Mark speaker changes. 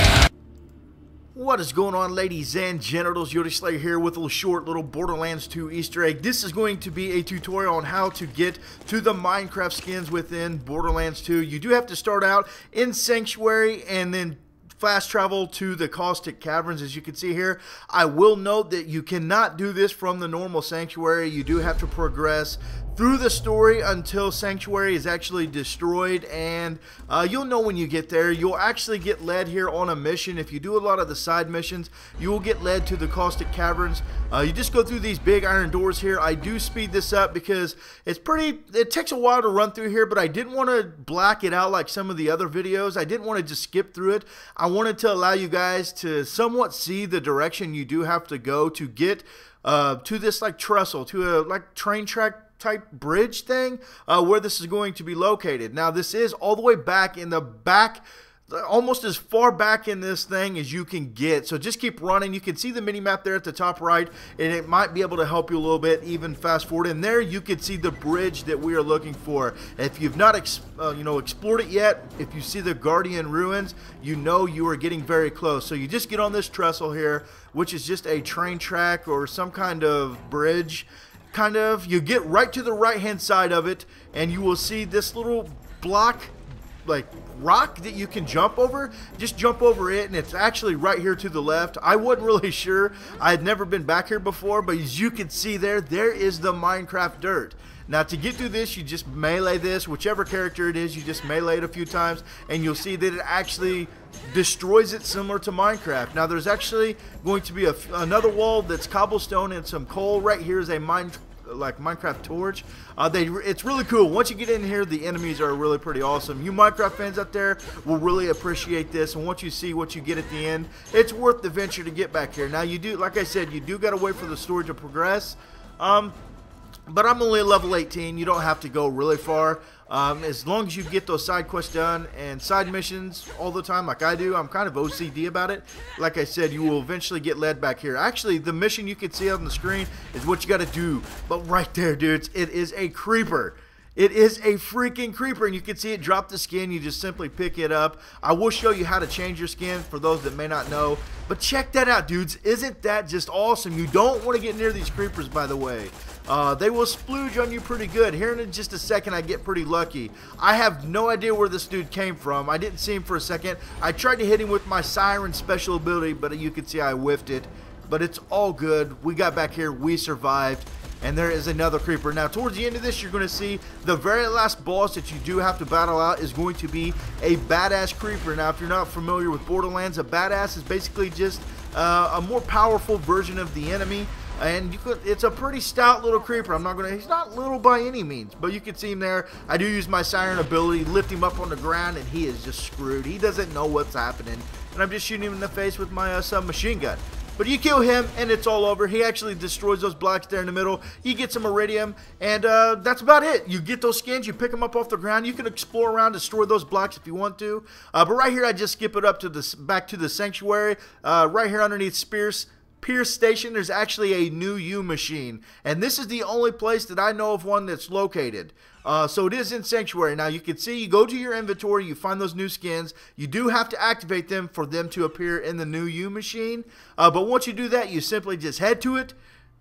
Speaker 1: What is going on ladies and genitals, Yoteslaya here with a little short little Borderlands 2 Easter egg. This is going to be a tutorial on how to get to the Minecraft skins within Borderlands 2. You do have to start out in Sanctuary and then fast travel to the caustic caverns as you can see here i will note that you cannot do this from the normal sanctuary you do have to progress through the story until Sanctuary is actually destroyed and uh, you'll know when you get there. You'll actually get led here on a mission. If you do a lot of the side missions, you will get led to the Caustic Caverns. Uh, you just go through these big iron doors here. I do speed this up because it's pretty, it takes a while to run through here, but I didn't want to black it out like some of the other videos. I didn't want to just skip through it. I wanted to allow you guys to somewhat see the direction you do have to go to get uh, to this like trestle, to a like train track type bridge thing uh, where this is going to be located. Now, this is all the way back in the back almost as far back in this thing as you can get. So just keep running. You can see the mini map there at the top right, and it might be able to help you a little bit. Even fast forward, and there you can see the bridge that we are looking for. If you've not, uh, you know, explored it yet, if you see the Guardian ruins, you know you are getting very close. So you just get on this trestle here, which is just a train track or some kind of bridge kind of. You get right to the right hand side of it and you will see this little block like rock that you can jump over. Just jump over it and it's actually right here to the left. I wasn't really sure. I had never been back here before but as you can see there there is the Minecraft dirt. Now to get through this you just melee this. Whichever character it is you just melee it a few times and you'll see that it actually destroys it similar to Minecraft now there's actually going to be a, another wall that's cobblestone and some coal right here is a mine like Minecraft Torch. Uh, they it's really cool. Once you get in here, the enemies are really pretty awesome. You Minecraft fans out there will really appreciate this. And once you see what you get at the end, it's worth the venture to get back here. Now you do, like I said, you do got to wait for the story to progress. Um, but I'm only level 18. You don't have to go really far. Um, as long as you get those side quests done and side missions all the time like I do, I'm kind of OCD about it. Like I said, you will eventually get led back here. Actually, the mission you can see on the screen is what you got to do. But right there, dudes, it is a creeper. It is a freaking creeper, and you can see it drop the skin. You just simply pick it up. I will show you how to change your skin for those that may not know. But check that out, dudes. Isn't that just awesome? You don't want to get near these creepers, by the way. Uh, they will splooge on you pretty good. Here in just a second, I get pretty lucky. I have no idea where this dude came from. I didn't see him for a second. I tried to hit him with my Siren special ability, but you can see I whiffed it. But it's all good. We got back here. We survived. And there is another creeper. Now, towards the end of this, you're going to see the very last boss that you do have to battle out is going to be a badass creeper. Now, if you're not familiar with Borderlands, a badass is basically just uh, a more powerful version of the enemy and you could it's a pretty stout little creeper i'm not gonna he's not little by any means but you can see him there i do use my siren ability lift him up on the ground and he is just screwed he doesn't know what's happening and i'm just shooting him in the face with my uh, submachine gun but you kill him and it's all over. He actually destroys those blocks there in the middle. He gets some Eridium and uh, that's about it. You get those skins, you pick them up off the ground. You can explore around, destroy those blocks if you want to. Uh, but right here, I just skip it up to the back to the sanctuary. Uh, right here underneath Spears Pierce Station, there's actually a new U machine. And this is the only place that I know of one that's located. Uh, so it is in Sanctuary. Now you can see, you go to your inventory, you find those new skins. You do have to activate them for them to appear in the new U machine. Uh, but once you do that, you simply just head to it.